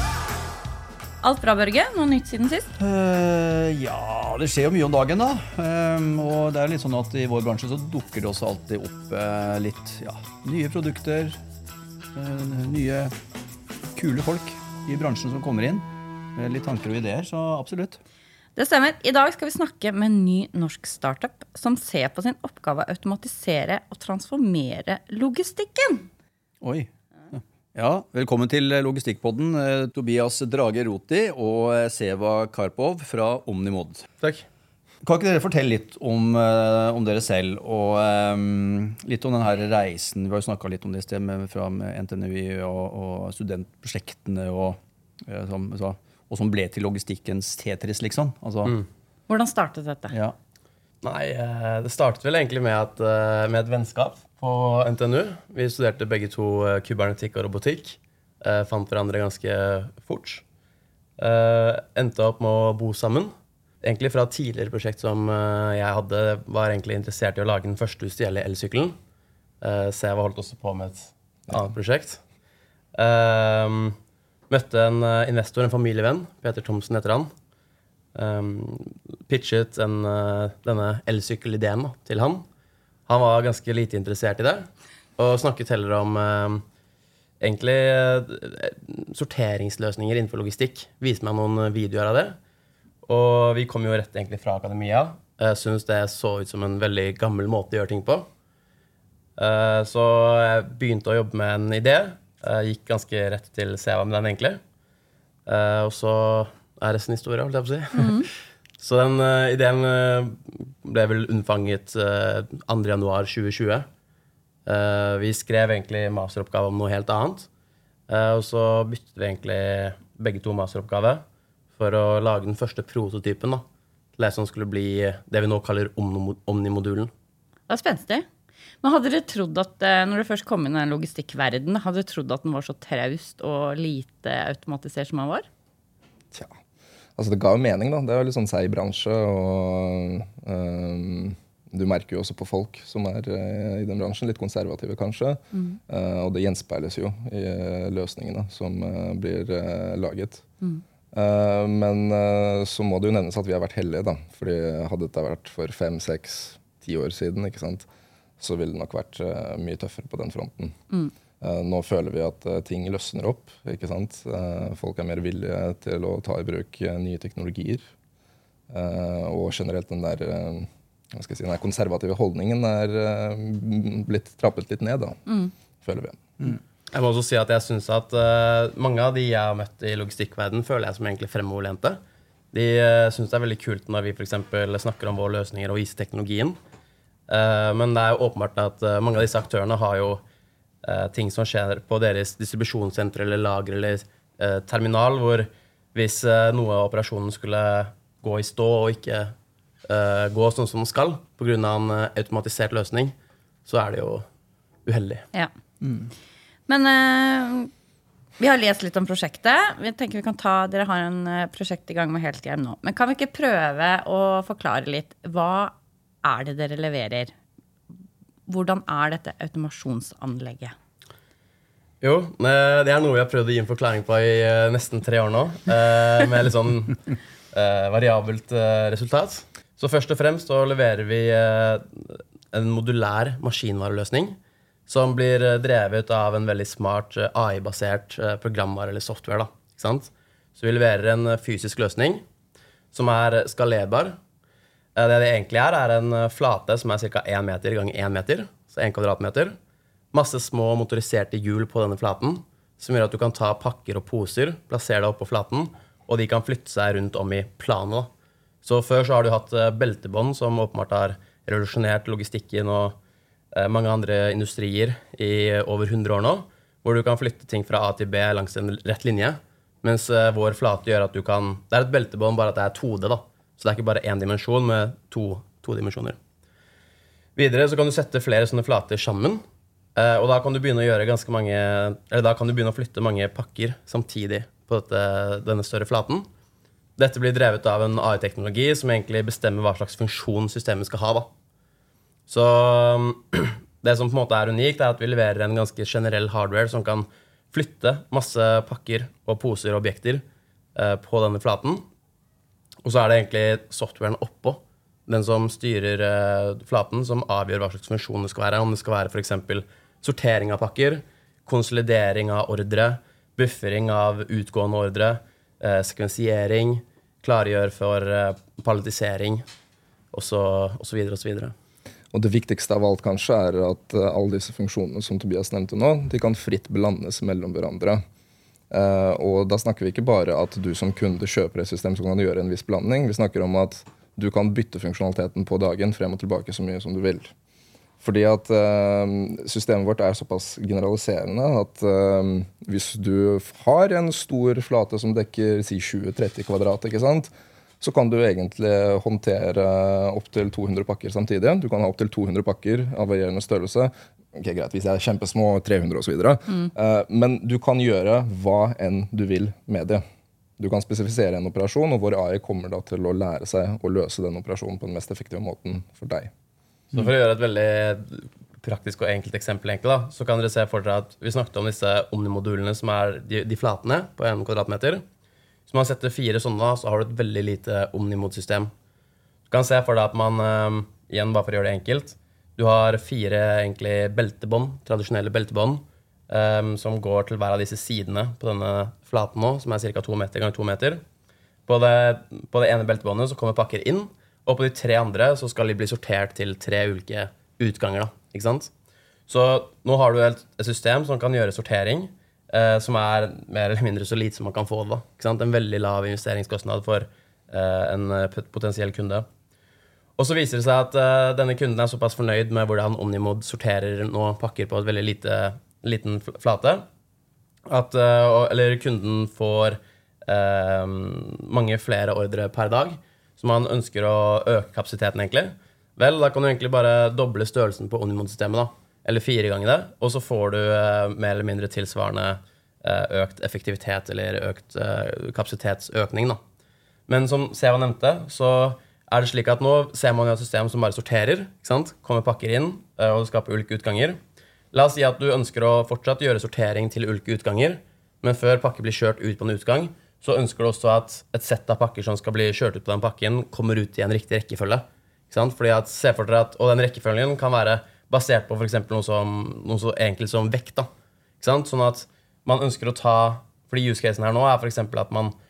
Alt bra, Børge? Noe nytt siden sist? Uh, ja, det skjer jo mye om dagen, da. Um, og det er litt sånn at i vår bransje så dukker det også alltid opp uh, litt ja, nye produkter. Uh, nye kule folk i bransjen som kommer inn. med litt tanker og ideer, så absolutt. Det stemmer. I dag skal vi snakke med en ny norsk startup som ser på sin oppgave å automatisere og transformere logistikken. Oi. Ja, velkommen til Logistikkpodden, eh, Tobias Drage Roti og eh, Seva Karpov fra Omnimod. Takk. Kan ikke dere fortelle litt om, eh, om dere selv og um, litt om denne reisen? Vi har jo snakka litt om det i sted med, fra med NTNUI og, og studentprosjektene og, som, så, og som ble til logistikkens Tetris, liksom. Altså, Hvordan startet dette? ja. Nei, eh, det startet vel egentlig med, at, eh, med et vennskap på NTNU. Vi studerte begge to eh, kybernetikk og robotikk. Eh, Fant hverandre ganske fort. Eh, Endte opp med å bo sammen. Egentlig fra et tidligere prosjekt som jeg hadde, var egentlig interessert i å lage den første stjele elsykkelen. Eh, Så jeg holdt også på med et annet prosjekt. Møtte en eh, investor, en familievenn. Peter Thomsen heter han. um, pitchet en, eh, denne elsykkelideen til han. Han var ganske lite interessert i det, og snakket heller om eh, egentlig sorteringsløsninger innenfor logistikk. Viste meg noen videoer av det. Og vi kom jo rett egentlig fra akademia. Jeg syns det så ut som en veldig gammel måte å gjøre ting på. Så jeg begynte å jobbe med en idé. Jeg gikk ganske rett til Seva med den, egentlig. Eh, og så er resten historie, holdt jeg på å si. så den eh, ideen eh, ble vel unnfanget uh, 2.1.2020. Uh, vi skrev egentlig masteroppgave om noe helt annet. Eh, og så byttet vi egentlig begge to masteroppgave for å lage den første prototypen da, til det som skulle bli det vi nå kaller omnimodulen. Det er spenstig. Men hadde dere trodd at eh, når dere først kom inn i den logistikkverdenen, hadde dere trodd at den var så traust og lite automatisert som den var? Tja. Altså, det ga jo mening, da. Det er jo litt sånn seig bransje, og um, du merker jo også på folk som er uh, i den bransjen, litt konservative kanskje. Eh, og det gjenspeiles jo i uh, løsningene som blir laget. Mm. men så må det jo nevnes at vi har vært heldige, da. Fordi hadde dette vært for fem, seks, ti år siden, ikke sant, så ville det nok vært eh, mye tøffere på den fronten. Eh, nå føler vi at eh, ting løsner opp. ikke sant? Eh, folk er mer villige til å ta i bruk nye teknologier. Eh, og generelt den der hva skal jeg si, den der konservative holdningen er blitt trappet litt ned, da, føler vi. Jeg må også si at jeg synes at mange av de jeg har møtt i logistikkverden føler jeg som egentlig fremoverlente. De uh, syns det er veldig kult når vi for eksempel snakker om våre løsninger og viser teknologien. Eh, men det er jo åpenbart at eh, mange av disse aktørene har jo eh, ting som skjer på deres distribusjonssenter eller lager eller terminal, hvor hvis noe av operasjonen skulle gå i stå og ikke eh, gå sånn som den skal pga. en automatisert løsning, så er det jo uheldig. Ja. Men uh, vi har lest litt om prosjektet. Vi tenker vi kan ta, Dere har en prosjekt i gang med Helthjem nå. Men kan vi ikke prøve å forklare litt? Hva er det dere leverer? Hvordan er dette automasjonsanlegget? Jo, eh, det er noe vi har prøvd å gi en forklaring på i eh, nesten tre år nå. eh, Med litt sånn variabelt resultat. Så først og fremst så leverer vi en modulær maskinvareløsning som blir drevet av en veldig smart AI-basert programvare eller software. Da? Så vi leverer en fysisk løsning som er skalerbar. Eh, Det det egentlig er, er en eh, flate som er ca. 1 meter ganger 1 meter, så 1 kvadratmeter. Masse små motoriserte hjul på denne flaten, som gjør at du kan ta pakker og poser, plassere deg oppå flaten, og de kan flytte seg rundt om i planet. Så før så har du hatt eh, beltebånd, som åpenbart har revolusjonert logistikken og mange andre industrier i over 100 år nå, hvor du kan flytte ting fra A til B langs en rett linje. Mens vår flate gjør at du kan Det er et beltebånd, bare at det er 2D. da. Så det er ikke bare én dimensjon med to, to dimensjoner. Videre så kan du sette flere sånne flater sammen. eh, og da kan du begynne å gjøre mange Eller da kan du begynne å flytte mange pakker samtidig på dette, denne større flaten. Dette blir drevet av en AI-teknologi som egentlig bestemmer hva slags funksjon systemet skal ha. da. Så Det som på en måte er unikt, er at vi leverer en ganske generell hardware som kan flytte masse pakker og poser og objekter eh, på denne flaten. Og så er det egentlig softwaren oppå, den som styrer eh, flaten, som avgjør hva slags funksjon det skal være. Om det skal være f.eks. sortering av pakker, konsolidering av ordre, buffering av utgående ordre, eh, sekvensiering, klargjør for eh, palletisering osv. osv. Og det viktigste av alt kanskje er at alle disse funksjonene som Tobias nevnte nå, de kan fritt blandes mellom hverandre. Uh, og da snakker vi ikke bare at du som kunde kjøper et system som kan gjøre en viss blanding. Vi snakker om at du kan bytte funksjonaliteten på dagen frem og tilbake så mye som du vil. Fordi at uh, systemet vårt er såpass generaliserende at hvis du har en stor flate som dekker si 20-30 kvadrat, ikke sant? så kan du egentlig håndtere opptil 200 pakker samtidig. Du kan ha opptil 200 pakker av varierende størrelse. Ok, greit, Hvis jeg er kjempesmå, 300 osv. Mm. Uh, men du kan gjøre hva enn du vil med det. Du kan spesifisere en operasjon, og vår AI kommer da til å lære seg å løse den operasjonen på den mest effektive måten for deg. Så For å gjøre et veldig praktisk og enkelt eksempel, egentlig, da, så kan dere se for dere at vi snakket om disse omnimodulene som er de, de flatene på 1 kvadratmeter. Så man setter fire sånne, så har du et veldig lite omnimod-system. Du kan se for deg at man, um, igjen bare for å gjøre det enkelt, du har fire egentlig beltebånd, tradisjonelle beltebånd, um, som går til hver av disse sidene på denne flaten nå, som er ca. to meter ganger to meter. På det, på det ene beltebåndet så kommer pakker inn, og på de tre andre så skal de bli sortert til tre ulike utganger. da, ikke sant? Så nå har du et, et system som kan gjøre sortering eh, som er mer eller mindre så lite som man kan få det. En veldig lav investeringskostnad for eh, en eh, potensiell kunde. Og så viser det seg at uh, denne kunden er såpass fornøyd med hvordan Omnimod sorterer nå pakker på et veldig lite, liten flate, at uh, Eller kunden får uh, mange flere ordre per dag, så man ønsker å øke kapasiteten, egentlig. Vel, da kan du egentlig bare doble størrelsen på Omnimod-systemet, da eller fire ganger det, og så får du mer eller mindre tilsvarende økt effektivitet eller økt kapasitetsøkning. Da. Men som Seva nevnte, så er det slik at nå ser man jo et system som bare sorterer. ikke sant? Kommer pakker inn, og skaper ulike utganger. La oss si at du ønsker å fortsatt gjøre sortering til ulike utganger, men før pakker blir kjørt ut på en utgang, så ønsker du også at et sett av pakker som skal bli kjørt ut på den pakken, kommer ut i en riktig rekkefølge. Ikke sant? Fordi at, se for dere at, Og den rekkefølgen kan være basert på f.eks. Noe, som, noe så enkelt som vekt. da. Ikke sant? Sånn at man ønsker å ta fordi use casen her nå er f.eks. at man